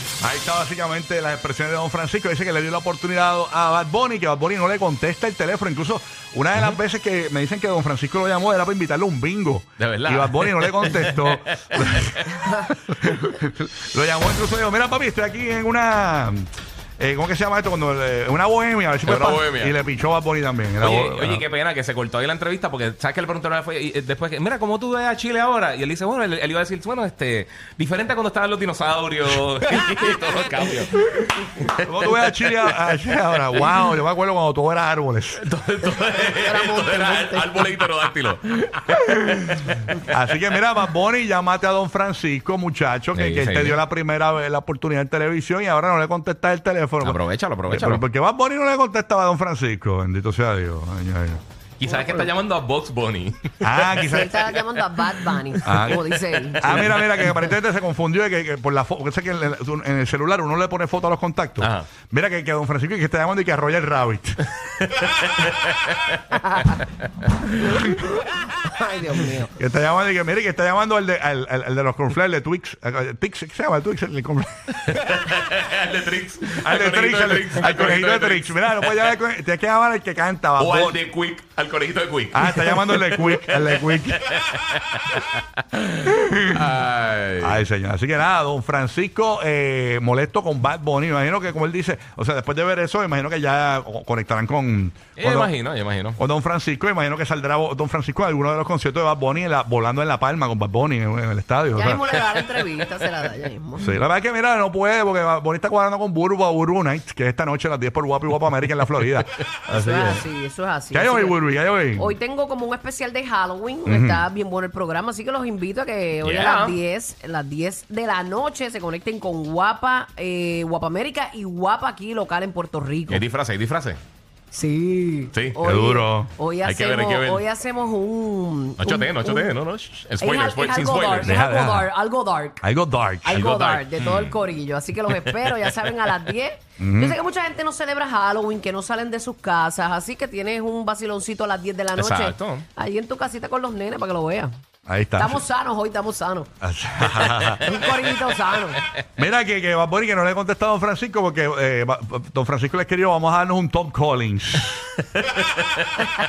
Ahí está básicamente las expresiones de Don Francisco. Dice que le dio la oportunidad a Bad Bunny, que Bad Bunny no le contesta el teléfono. Incluso una de las veces que me dicen que Don Francisco lo llamó era para invitarle a un bingo. De verdad. Y Bad Bunny no le contestó. lo llamó incluso y dijo, mira papi, estoy aquí en una... eh, ¿Cómo que se llama esto? Cuando le- una bohemia. a ver si Una fue pa- bohemia. Y le pichó a Bonnie también. Era Oye, bo- oye, qué pena que se cortó ahí la entrevista porque sabes que le preguntaron fue, y, eh, después que, mira, ¿cómo tú ves a Chile ahora? Y él dice, bueno, él, él iba a decir, bueno, este, diferente a cuando estaban los dinosaurios y todos los cambios. ¿Cómo tú ves a Chile, a- a Chile ahora? Wow, yo me acuerdo cuando todo era árboles. Todo era árbol heterodáctilo. Así que mira, Bad Bunny, llámate a don Francisco, muchacho, que, Sí, que él sí. te dio la primera vez la oportunidad en televisión y ahora no le contesta el teléfono. Aprovechalo, aprovechalo. Pero, ¿Por qué Bad Bunny no le contestaba a don Francisco? Bendito sea Dios. Ay, ay, ay. Quizás que está llamando a Box Bunny. Ah, Él quizás. está llamando a Bad Bunny, Ah. como dice él. Ah, mira, mira, que aparentemente se confundió de que, que por la foto. que en el, en el celular uno le pone foto a los contactos. Mira que, que don Francisco que está llamando y que arrolla el rabbit. Ay, Dios mío. Que está llamando y que, mire, que está llamando al de, al, al- al de los cornflakes, de Twix. eh, Tix, ¿qué se llama? El Twix, el cornflakes. al de Trix. Al de Trix, al, al conejito de Trix. Mira, no puede llamar al cone- Tienes que llamar al que canta. Bad O al Bunny. de Quick, al conejito de Quick. Ah, está llamando al de Quick, al de Quick. Ay. Ay, señor. Así que nada, don Francisco eh, molesto con Bad Bunny. Me imagino que, como él dice, o sea, después de ver eso, me imagino que ya co- conectarán con. Eh, con don- imagino, yo imagino. O Don Francisco, me imagino que saldrá bo- Don Francisco de alguno de los conciertos de Bad Bunny en la- volando en La Palma con Bad Bunny en, en el estadio. o Ya sea. mismo le da la entrevista, se la da ya mismo. Sí, la verdad es que mira, no puede porque Bad Bunny está cuadrando con Burbu a Burbu Night, que es esta noche a las 10 por Guapo y Guapo América en la Florida. Así Eso es que, así, eso es así. ¿Qué hay Así hoy, que- Burbu? ¿Qué hay hoy? Hoy tengo como un especial de Halloween. Ujú. Está bien bueno el programa, así que los invito a que hoy Yeah. a las 10, a las 10 de la noche se conecten con Guapa, eh, Guapa América y Guapa aquí local en Puerto Rico. ¿Hay disfraces? ¿Hay disfraces? Sí. Sí. Hoy- duro. Hoy hay que hacemos, ver, hay que ver. hoy hacemos un... No chotee, un- no chotee, un- no, no. Es Shh, Spoiler, al- spoiler, es sin algo dark, spoiler. es Deja, algo deja. Mm. dark, algo dark. Algo dark. Algo dark de todo el corillo. Así que los espero, ya saben, a las 10. Ujú. Yo sé que mucha gente no celebra Halloween, que no salen de sus casas. Así que tienes un vaciloncito a las 10 de la noche. Exacto. Ahí en tu casita con los nenes para que lo veas. Ahí está. Estamos sanos hoy, estamos sanos. Un corillito sano. Mira que, que Bad Bunny que no le he contestado a Don Francisco porque eh, va- Don Francisco le escribió vamos a darnos un Tom Collins.